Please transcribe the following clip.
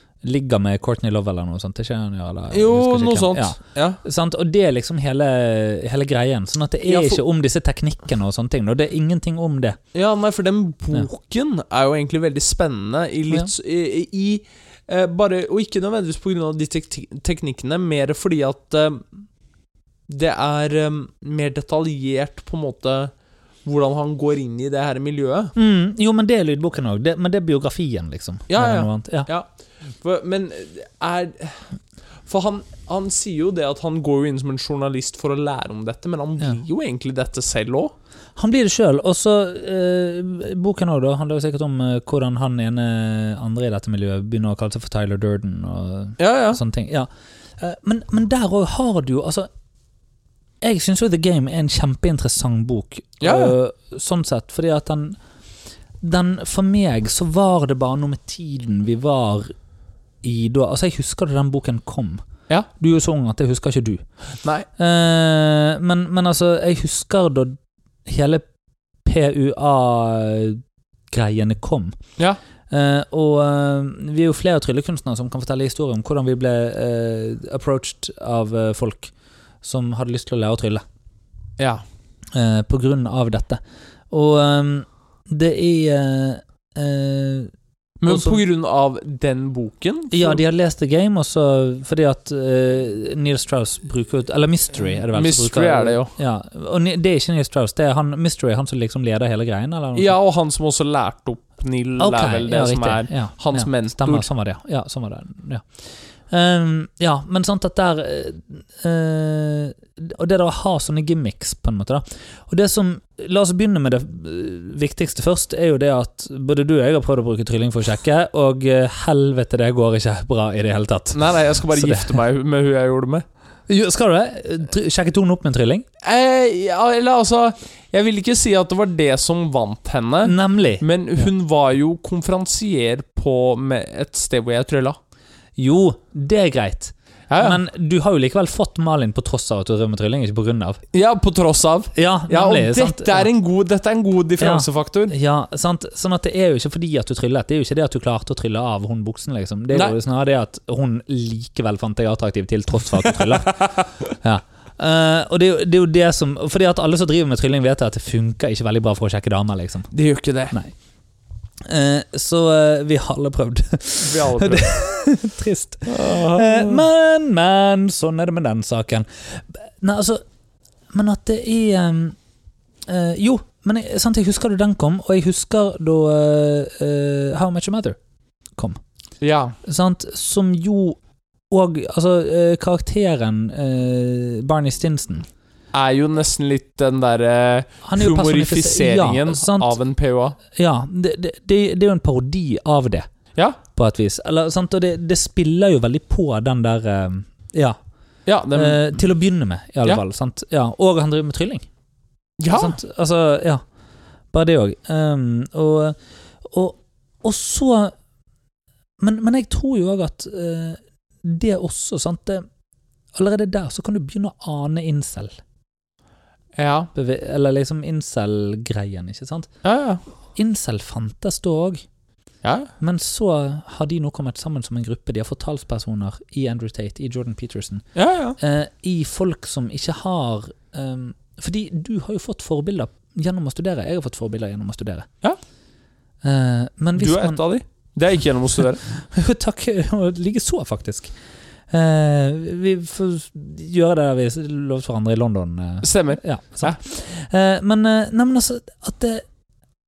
ligger med Courtney Love eller noe sånt. Det er ikke han gjør, eller, jeg Jo, husker ikke noe hvem. sånt. Ja, Ja. sant? Og det er liksom hele, hele greien. Sånn at det er Ja, for- ikke om disse teknikkene og sånne ting. Og det er ingenting om det. ja, nei, for den boken er jo egentlig veldig spennende i Ja. litt s- i, i eh, bare, Og ikke nødvendigvis pga. de tek teknikkene, mer fordi at eh, det er eh, mer detaljert på en måte hvordan han går inn i det her miljøet. Mm, jo, men det er lydboken òg. Men det er biografien, liksom. Ja, Mer ja. enn noe annet. ja. For, men eh, er For han, han sier jo det at han går jo inn som en journalist for å lære om dette, men Ja. han blir jo egentlig dette selv òg. Han blir det sjøl. Og så eh, Boken også da handler jo sikkert om eh, hvordan han ene andre i dette miljøet begynner å kalle seg for Tyler Durden. og Ja, ja. sånne ting. Ja. Eh, Men, men der òg har du jo Altså, jeg syns jo The Game er en kjempeinteressant bok, Ja, ja. eh, sånn sett, fordi at den den, For meg så var det bare noe med tiden vi var i da. Altså, jeg husker da den boken kom. Ja. Du er jo så ung at jeg husker ikke du. Nei. Eh, men, men altså, jeg husker da hele PUA-greiene kom. Ja. Eh, og eh, vi er jo flere tryllekunstnere som kan fortelle historier om hvordan vi ble eh, approached av eh, folk som hadde lyst til å lære å trylle Ja. eh, på grunn av dette. Og eh, det er eh, eh, Men Også- på grunn av den boken for- Ja, de har lest The Game, og så fordi at eh, Neil Strauss bruker ut Eller Mystery, er det vel? som Mystery bruker, er det jo. Ja, og ni- det er ikke Neil Strauss, det er han, Mystery han som liksom leder hele greien, eller? noe ja, og han Sånn som også lærte opp Neil, sånt? Ok, er vel det ja, som riktig, er ja, hans ja. mentor. Stemmer, sånn var det, ja. ja, sånn var det, ja. Ehm, ja, men sant at der eh, eh, Og det der å ha sånne gimmicks, på en måte, da. Og det som La oss begynne med det eh, viktigste først, er jo det at både du og jeg har prøvd å bruke trylling for å sjekke, og eh, helvete, det går ikke bra i det hele tatt. Nei, nei, jeg skal bare Så det- gifte meg med hun jeg gjorde det med. Jo, Skal du det? Try- Sjekke tonen opp med en trylling? Eh, ja, eller altså Jeg vil ikke si at det var det som vant henne, Nemlig. men hun var jo konferansier på med et sted hvor jeg trylla. Jo, det er greit. Ja, ja. Men du har jo likevel fått Malin på tross av at du drev med trylling, ikke på grunn av. ja, på tross av. Ja, Ja, og nemlig, sant? dette er en god, dette er en god differansefaktor. Ja, sant? Sånn at det er jo ikke fordi at du tryllet. Det er jo ikke det at du klarte å trylle av hun buksen, liksom. Det er Nei. jo snarere det at hun likevel fant deg attraktiv til tross for at du tryller. ja. Eh, og det er, jo, det er jo det som Fordi at alle som driver med trylling, vet at det funker ikke veldig bra for å sjekke damer, liksom. Det gjør ikke det. Nei. Eh, så eh, vi har alle prøvd. Vi alle prøver. Trist. Ah. Eh, men, men, sånn er det med den saken. Nei, altså Men at det er ehm, eh, Jo, men jeg, sant, jeg husker da den kom, og jeg husker da eh, eh, How Much Matter kom. Ja. Sant? Som jo og altså, eh, karakteren eh, Barney Stinson Er jo nesten litt den derre han er jo personifisert- humorifiseringen ja, sant? av en POA. Ja, det, det, det, det er jo en parodi av det, Ja. på et vis. Eller, sant? Og det, det spiller jo veldig på den der eh, Ja. Ja, den, eh, til å begynne med, i alle Ja. fall. Sant? Ja. Og han driver med trylling. ja. Sant? Altså, ja. Bare det òg. Um, og, og, og så Men, men jeg tror jo òg at eh, det også, sant det, Allerede der så kan du begynne å ane incel. ja. Beve eller liksom incel-greien, ikke sant? Ja, ja. Incel fantes da òg. ja. Men så har de nå kommet sammen som en gruppe. De har fått talspersoner i Andrew Tate, i Jordan Peterson, ja, ja. eh, i folk som ikke har ehm, Fordi du har jo fått forbilder gjennom å studere. Jeg har fått forbilder gjennom å studere. Ja. Eh, men Du hvis er man et av de. Det er ikke gjennom å studere. Takk. og Likeså, faktisk. Eh, vi får gjøre det vi lovte hverandre i London. eh, Stemmer. ja, sant. Eh, men, eh, nei, men altså At det,